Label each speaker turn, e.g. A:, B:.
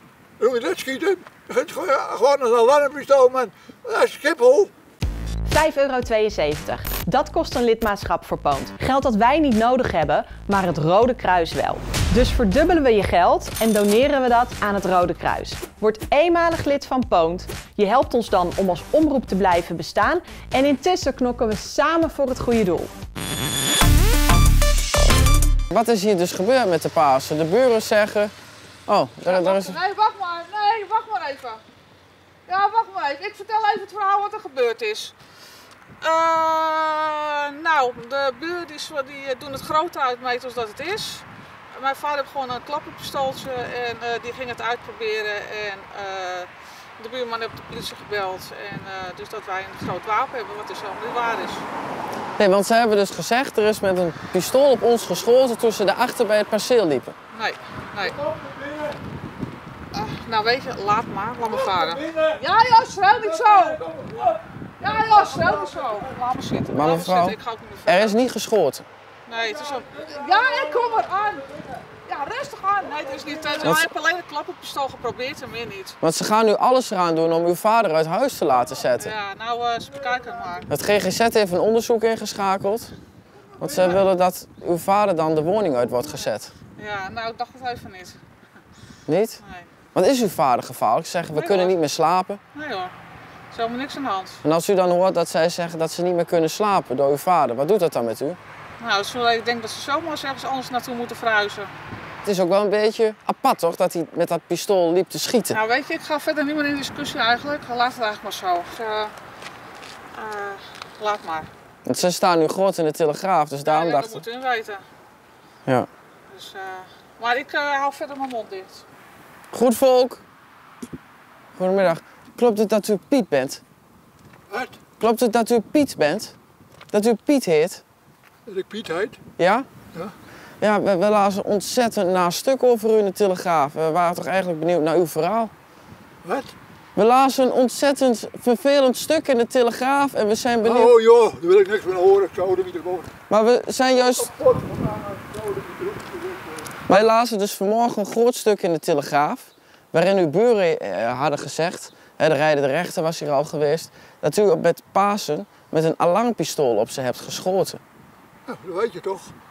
A: Doe je dat schieten? Gewoon- Gewoon een alarmpistool, man. Dat is Schiphol.
B: 5,72 euro. Dat kost een lidmaatschap voor Poont. Geld dat wij niet nodig hebben, maar het Rode Kruis wel. Dus verdubbelen we je geld en doneren we dat aan het Rode Kruis. Word eenmalig lid van Poont. Je helpt ons dan om als omroep te blijven bestaan. En intussen knokken we samen voor het goede doel.
C: Wat is hier dus gebeurd met de Pasen? De buren zeggen... Oh, daar, daar is...
D: Nee, wacht maar. Nee, wacht maar even. Ja, wacht maar even. Ik vertel even het verhaal wat er gebeurd is. Eh, nou, de buren die, die eh, doen het groter uitmeten als dat het is. Mijn vader heeft gewoon een klappenpistooltje en eh, die ging het uitproberen. En eh, de buurman heeft de politie gebeld. En, eh, dus dat wij een groot wapen hebben, wat dus helemaal niet waar is.
C: Nee, want ze hebben dus gezegd, er is met een pistool op ons geschoten toen ze daarachter bij het perceel liepen.
D: Nee, nee. Ah, nou weet je, laat maar, laat me varen. Ja, ja, schreeuw niet zo. Ja, ja, niet zo. Laat me zitten.
C: Maar mevrouw. Er is niet geschoten.
D: Nee, het is een... Ja, ik kom eraan. Ja, rustig aan. Nee, het is niet... Het, hij heeft alleen een klappenpistool geprobeerd en meer niet.
C: Want ze gaan nu alles eraan doen om uw vader uit huis te laten zetten.
D: Ja, nou, eh eens bekijken maar.
C: Het GGZ heeft een onderzoek ingeschakeld. Want ze willen dat uw vader dan de woning uit wordt gezet.
D: Ja, nou, ik dacht het even niet.
C: Niet?
D: Nee.
C: Want is uw vader gevaarlijk? Ze zeggen, we
D: Nee,
C: kunnen
D: hoor.
C: niet meer slapen.
D: Nee hoor. Is helemaal niks aan de hand.
C: En als u dan hoort dat zij zeggen dat ze niet meer kunnen slapen door uw vader, wat doet dat dan met u?
D: Nou, ik denk dat ze zomaar ergens anders naartoe moeten verhuizen.
C: Het is ook wel een beetje apart toch, dat hij met dat pistool liep te schieten.
D: Nou, weet je, ik ga verder niet meer in discussie eigenlijk. Laat het eigenlijk maar zo. Eh, eh, laat maar.
C: Want ze staan nu groot in de Telegraaf, dus daarom
D: ja,
C: dacht
D: dat
C: ik...
D: moet u weten.
C: Ja.
D: Dus, eh, maar ik hou verder mijn mond dicht.
C: Goed volk. Goedemiddag. Klopt het dat u Piet bent?
A: Wat?
C: Klopt het dat u Piet bent? Dat u Piet heet?
A: Dat ik Piet heet.
C: Ja?
A: Ja.
C: Ja, we, we lazen ontzettend na stuk over u in de Telegraaf. We waren toch eigenlijk benieuwd naar uw verhaal.
A: Wat?
C: We lazen een ontzettend vervelend stuk in de Telegraaf en we zijn benieuwd...
A: Oh joh, daar wil ik niks van horen. Ik zou er niet gewoon.
C: Maar we zijn juist... Wij lazen dus vanmorgen een groot stuk in de Telegraaf... waarin uw buren eh, hadden gezegd... De rijder de rechter was hier al geweest... dat u met Pasen met een alarmpistool op ze hebt geschoten.
A: Nou, dat weet je toch.